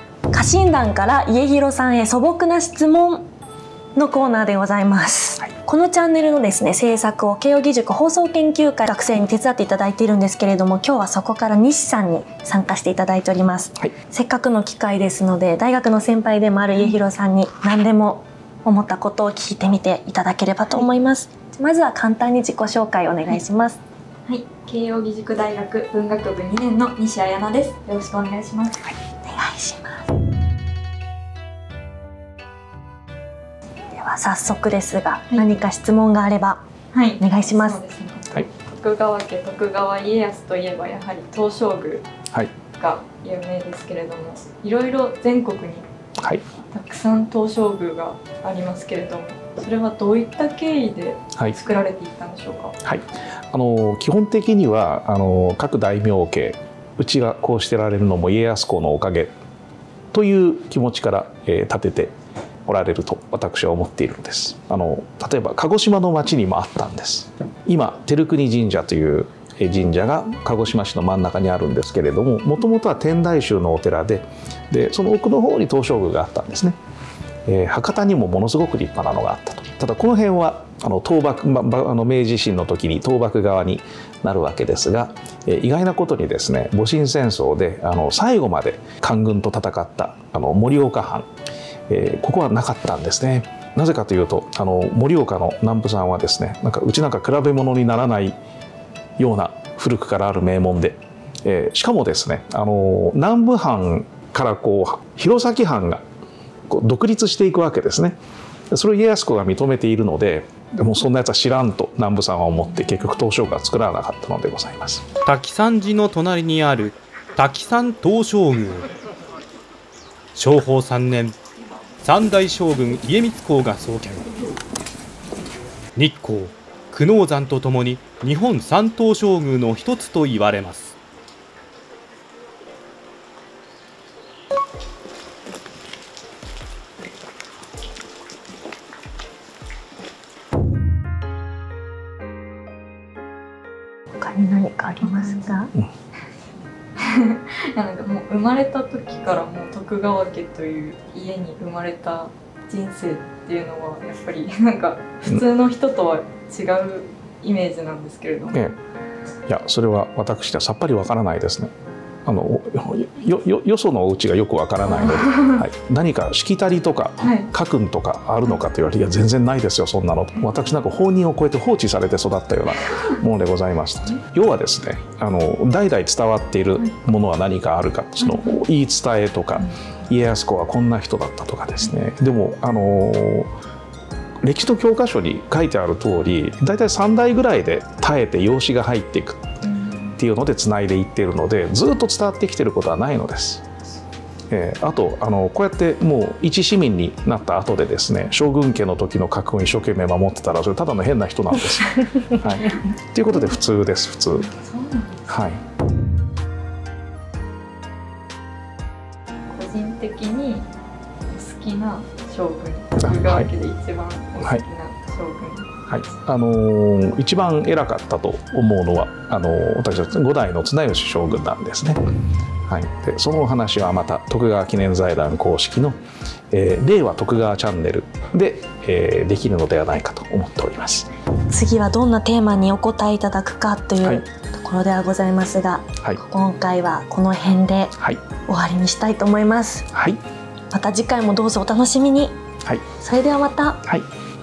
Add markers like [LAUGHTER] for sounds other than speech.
家臣団から家広さんへ素朴な質問のコーナーでございます、はい、このチャンネルのですね制作を慶應義塾放送研究会学生に手伝っていただいているんですけれども今日はそこから西さんに参加していただいております、はい、せっかくの機会ですので大学の先輩でもある家広さんに何でも思ったことを聞いてみていただければと思います、はい、まずは簡単に自己紹介お願いします。はい。慶應義塾大学文学部2年の西彩奈です。よろしくお願いします、はい、お願いします。では早速ですが、はい、何か質問があればはい。お願いします、ね、はい、徳川家徳川家康といえばやはり東照宮が有名ですけれども、はい、いろいろ全国にはい、たくさん東照宮がありますけれどもそれはどういった経緯で作られていったんでしょうか、はい、はい、あの基本的にはあの各大名家うちがこうしてられるのも家康公のおかげという気持ちから、えー、立てておられると私は思っているのです。あの例えば鹿児島の町にもあったんです。今照国神社という神社が鹿児島市の真ん中にあるんですけれどももともとは天台宗のお寺ででその奥の方に東照宮があったんですね、えー、博多にもものすごく立派なのがあったと。ただこの辺はあの倒幕、ま、あの明治維新の時に倒幕側になるわけですが、えー、意外なことにですね戊辰戦争であの最後まで官軍と戦ったあの盛岡藩、えー、ここはなかったんですね。なぜかというとあの盛岡の南部さんはですねなんかうちなんか比べ物にならないような古くからある名門で、えー、しかもですねあの南部藩からこう弘前藩がこう独立していくわけですね。それを家康公が認めているのででもそんなやつは知らんと南部さんは思って結局東照宮は作らなかったのでございます。滝山寺の隣にある滝山東照宮。昭法3年三代将軍家光公が創建。日光久能山とともに日本三東照宮の一つと言われます。他に何かありますか、うん、[LAUGHS] なんかもう生まれた時からもう徳川家という家に生まれた人生っていうのはやっぱり [LAUGHS] なんか普通の人とは違うイメージなんですけれども、ええ、いやそれは私ではさっぱりわからないですね。あのよよよそのお家がよくわからないので、[LAUGHS] はい、何かしきたりとか、はい、家訓とかあるのかと言われていや全然ないですよそんなの。私なんか放任を超えて放置されて育ったようなものでございます要はですねあの代々伝わっているものは何かあるかその言い伝えとか家康公はこんな人だったとかですね。でもあの歴史の教科書に書いてある通り大体3代ぐらいで耐えて養子が入っていくっていうのでつないでいっているのでずっと伝わってきてることはないのです。えー、あとあのこうやってもう一市民になった後でですね将軍家の時の家訓を一生懸命守ってたらそれただの変な人なんです。[LAUGHS] はい、ということで普通です普通。はい、個人的に好きな将軍徳川家で一番お好きな将軍、はい、あのー、一番偉かったと思うのはあのー、私たち五代の綱吉将軍なんですね。はい、でそのお話はまた徳川記念財団公式の、えー、令和徳川チャンネルで、えー、できるのではないかと思っております。次はどんなテーマにお答えいただくかというところではございますが、はい、今回はこの辺で終わりにしたいと思います、はい、また次回もどうぞお楽しみに。はい、それではまた、はい、